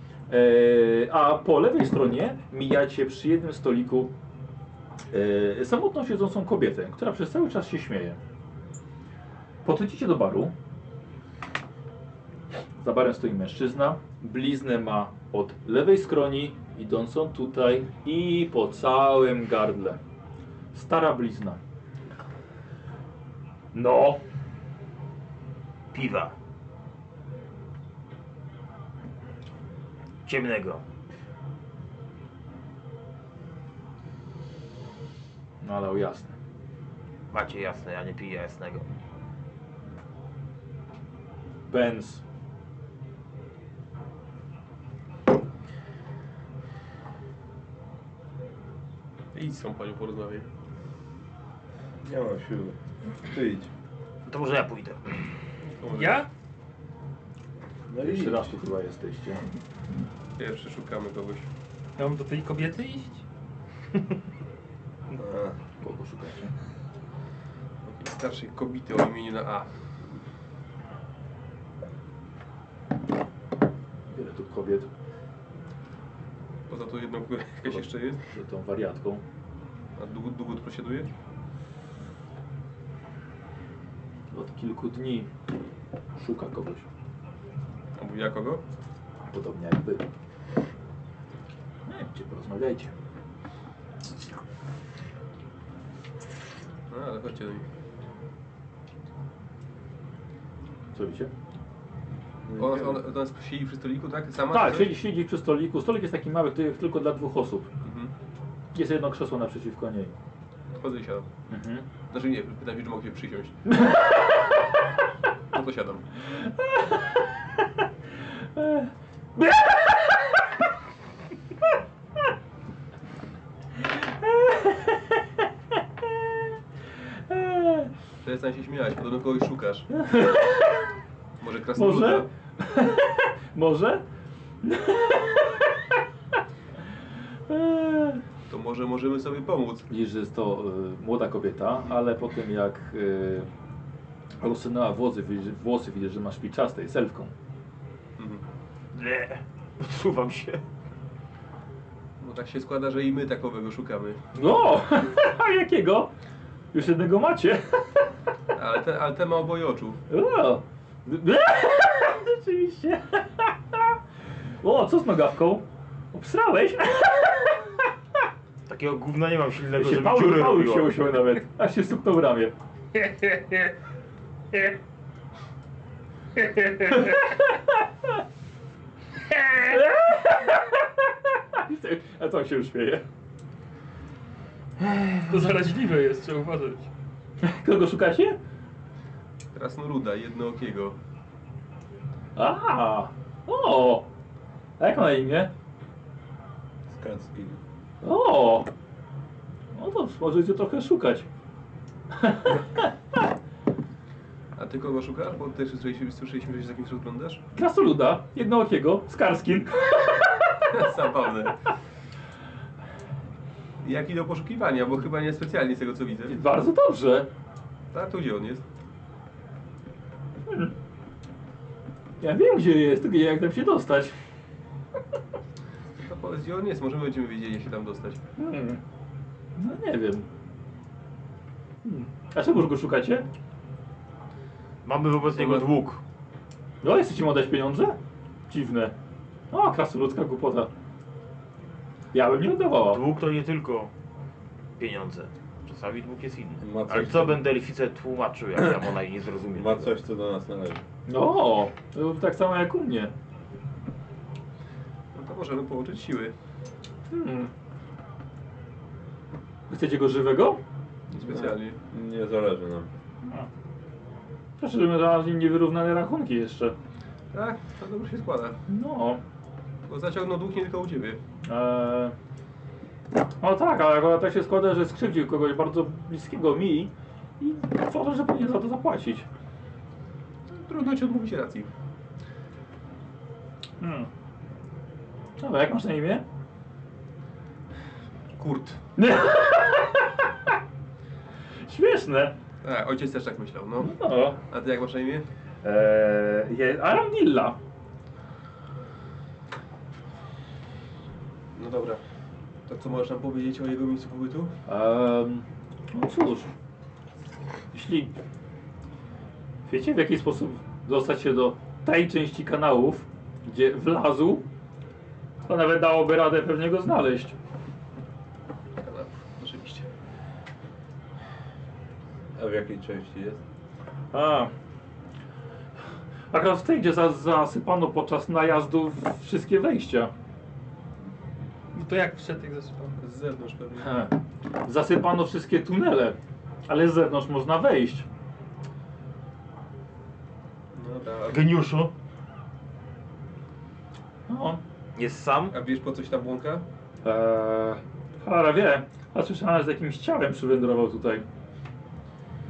e, a po lewej stronie mijacie przy jednym stoliku e, samotną siedzącą kobietę, która przez cały czas się śmieje. Podchodzicie do baru. Za barem stoi mężczyzna. Bliznę ma od lewej skroni, idącą tutaj i po całym gardle. Stara blizna. No, Piwa. Ciemnego. nalał No, jasne. Macie jasne, ja nie piję jasnego. Benz. Idź z tą panią porozmawiaj. Nie mam siły. Ty idź. No to może ja pójdę. Ja? No idź. Jeszcze raz tu chyba jesteście. Pierwszy szukamy kogoś. Ja mam do tej kobiety iść? A. Kogo szukacie? Jakiejś starszej kobiety o imieniu na A. Wiele tu kobiet Poza tą jedną, która jakaś jeszcze jest. z tą wariatką. A długo, długo tu posiaduje? Od kilku dni szuka kogoś. A mówiła kogo? Podobnie jak wy. Nie wiem, gdzie porozmawiajcie. No ale chodźcie do niej. Co robicie? Ona, ona, ona jest siedzi przy stoliku, tak? Sama? Tak, czy coś? siedzi, siedzi przy stoliku. Stolik jest taki mały, który jest tylko dla dwóch osób. Mhm. Jest jedno krzesło naprzeciwko niej. Chodzę i siadam. Mhm. Znaczy nie, pytam się, czy mogę się przysiąść. No to siadam. Przestań się śmiać, podobno kogoś szukasz. Może krasnoluda? Może? Może? Eee. To może możemy sobie pomóc. Widzisz, że jest to y, młoda kobieta, ale po tym jak y, rozsunęła włosy, widzisz, włosy, widzisz, że ma szpiczaste, jest elfką. Mhm. Nie. Odsuwam się. Bo tak się składa, że i my takowego szukamy. No! A jakiego? Już jednego macie. Ale ten, ale ten ma oboje oczu. O! Rzeczywiście. O, co z nogawką? Obsrałeś? Takiego gówna nie mam silnego, Się żeby Paul, dziury Paul robiło. się usiął nawet, aż się stuknął w ramię. tak, a tam się już śmieje. To zaraźliwe jest, trzeba uważać. Kogo szukacie? Krasnoruda, jednookiego. A, o, a jak ma na imię? Skacki. O, no to możecie trochę szukać. A ty kogo szukasz? Bo też słyszeliśmy, słyszeliśmy że się z jakimś rozglądasz? Krasnoluda, jednookiego, z Karskim. Zabawne. Jak idą poszukiwania, bo chyba nie specjalnie z tego co widzę. Bardzo dobrze. Tak, to gdzie on jest? Ja wiem gdzie jest, tylko jak tam się dostać. To powiedz gdzie on jest, może my będziemy wiedzieli jak się tam dostać. Hmm. No nie wiem. Hmm. A czegoż go szukacie? Mamy wobec niego dług. No, jesteście mu dać pieniądze? Dziwne. O, krasnoludzka głupota. Ja bym nie oddawała. Dług to nie tylko pieniądze. Czasami dług jest inny. Ma coś Ale co tam. będę lificę tłumaczył, jak ja ona jej nie zrozumie. Ma coś, co do nas należy. No, to tak samo jak u mnie. No to możemy połączyć siły. Hmm. Chcecie go żywego? Niespecjalnie. Nie zależy nam. Proszę, że na nim niewyrównane rachunki jeszcze. Tak, to dobrze się składa. No. Bo zaciągnął dług nie tylko u ciebie. Eee. No tak, ale akurat tak się składa, że skrzywdził kogoś bardzo bliskiego mi i uważam, że powinien za to zapłacić. Trudno ci odmówić racji. Hmm. Dobra, jak masz na imię? Kurt. Śmieszne. Tak, ojciec też tak myślał, no. No. A ty jak masz na imię? Eee, je- Aramdilla. No dobra. To co możesz nam powiedzieć o jego miejscu pobytu? Em, no cóż, jeśli wiecie w jaki sposób dostać się do tej części kanałów, gdzie wlazł, to nawet dałoby radę pewnie go znaleźć. Kanał, oczywiście. A w jakiej części jest? A. Akurat w tej, gdzie za- zasypano podczas najazdów wszystkie wejścia. No to jak wszedł, jak zasypał? Z zewnątrz pewnie. He. Zasypano wszystkie tunele, ale z zewnątrz można wejść. No dobra. a- Geniuszu. No. Jest sam? A wiesz po coś tam błąka? Eee, cholera wie, a słyszałem, że z jakimś ciałem przywędrował tutaj.